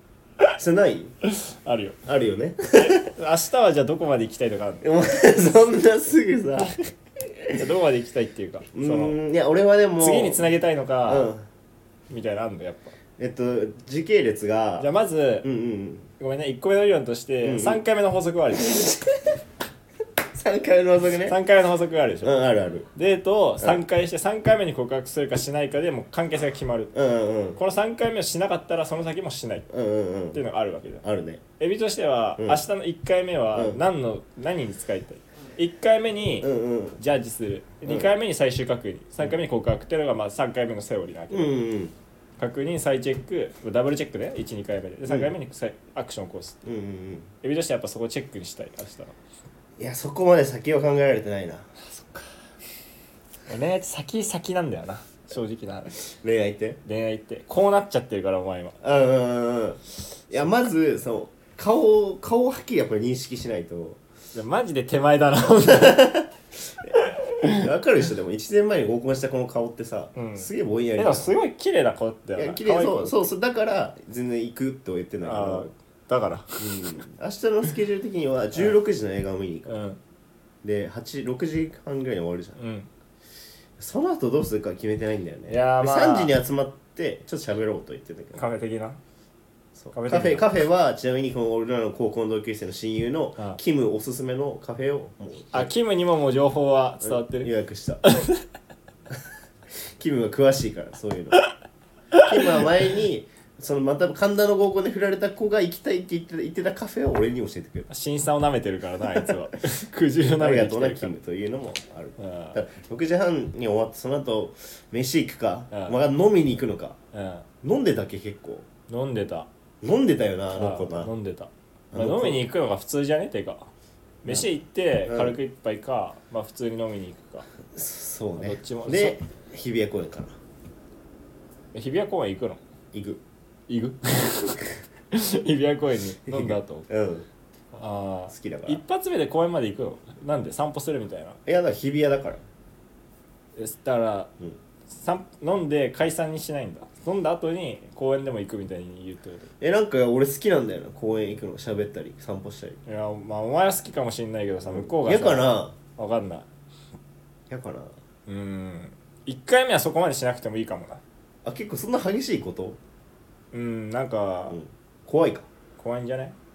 それないあるよあるよね 明日はじゃあどこまで行きたいとかあるお前そんなすぐさのじゃあどこまで行きたいっていうかそうのーんいや俺はでも次につなげげたいのか、うんみたいなのあんだやっえっと時系列ぱがじゃあまず、うんうんごめんね1個目の理論として、うんうん3回目の法則はあるでし3回の法則ょね3回目の法則があるでしうょ、んあるあるデートを3回して3回目に告白するかしないかでもう関係性が決まるうんうんこの3回目をしなかったらその先もしないっうんうんうていうんのがあるわけだよあるねエビとしては、うん明日の1回目はうん何の、何に使いたい1回目に、うんうんジャッジするん2回目に最終確認3回目に告白っていうのがまあ3回目のセオリーなわけうんで、うん確認再チェックダブルチェックね12回目でで3回目にさいアクションを起こすうんうんうんエビとしてはやっぱそこをチェックにしたい明日のいやそこまで先を考えられてないな恋愛って先先なんだよな正直な話恋愛って恋愛ってこうなっちゃってるからお前はうんうんうんいやまずそう顔を顔をはっきりやっぱり認識しない といやマジで手前 だなわかるでしょでも1年前に合コンしたこの顔ってさ、うんすげえぼんやえりでもすごい綺麗な子だいよやな綺麗可愛い子そうそうそうだから全然行くとは言ってないけあどーだからうん明日のスケジュール的には16時の映画を見に行くうんで8 6時半ぐらいに終わるじゃんうんその後どうするか決めてないんだよねいやーまあで3時に集まってちょっと喋ろうと言ってたけどカフェ的なそうカフェカフェカフェはちなみにこの俺らの高校の同級生の親友あのあキムおすすめのカフェをもうあキムにももう情報は伝わってる予約した キムは詳しいからそういうのキムは前にそのまた神田の合コンで振られた子が行きたいって言ってた言ってたカフェを俺に教えてくれた新さを舐めてるからなあいつは 苦渋をあ舐りめがてとうきてなるキかムというのもあるらだから6時半に終わってその後飯行くか、うんまあ、飲みに行くのかうん、飲んでたっけ結構うん、飲んでた飲んでたよなあの子あな飲んでた、あまあ、の飲子みに行くのが普通じゃねていうか飯行ってうん軽く一杯か、まあ普通に飲みに行くかそうねどっちもで日比谷公園からえ日比谷公園行くの行く行く 日比谷公園に飲んだ 後うんああ好きだからい一発目で公園まで行くのなんで散歩するみたいなやだから日比谷だからえだからうん散飲んで解散にしないんだ飲んだ後に公園でも行くみたいに言うってこえなんか俺好きなんだよな公園行くの喋ったり散歩したりといやまあお前は好きかもしんないけどさ向こうが嫌さかなわかんない嫌かなうーん1回目はそこまでしなくてもいいかもなあ結構そんな激しいこと、うんなんかうん、怖いか怖いんじゃない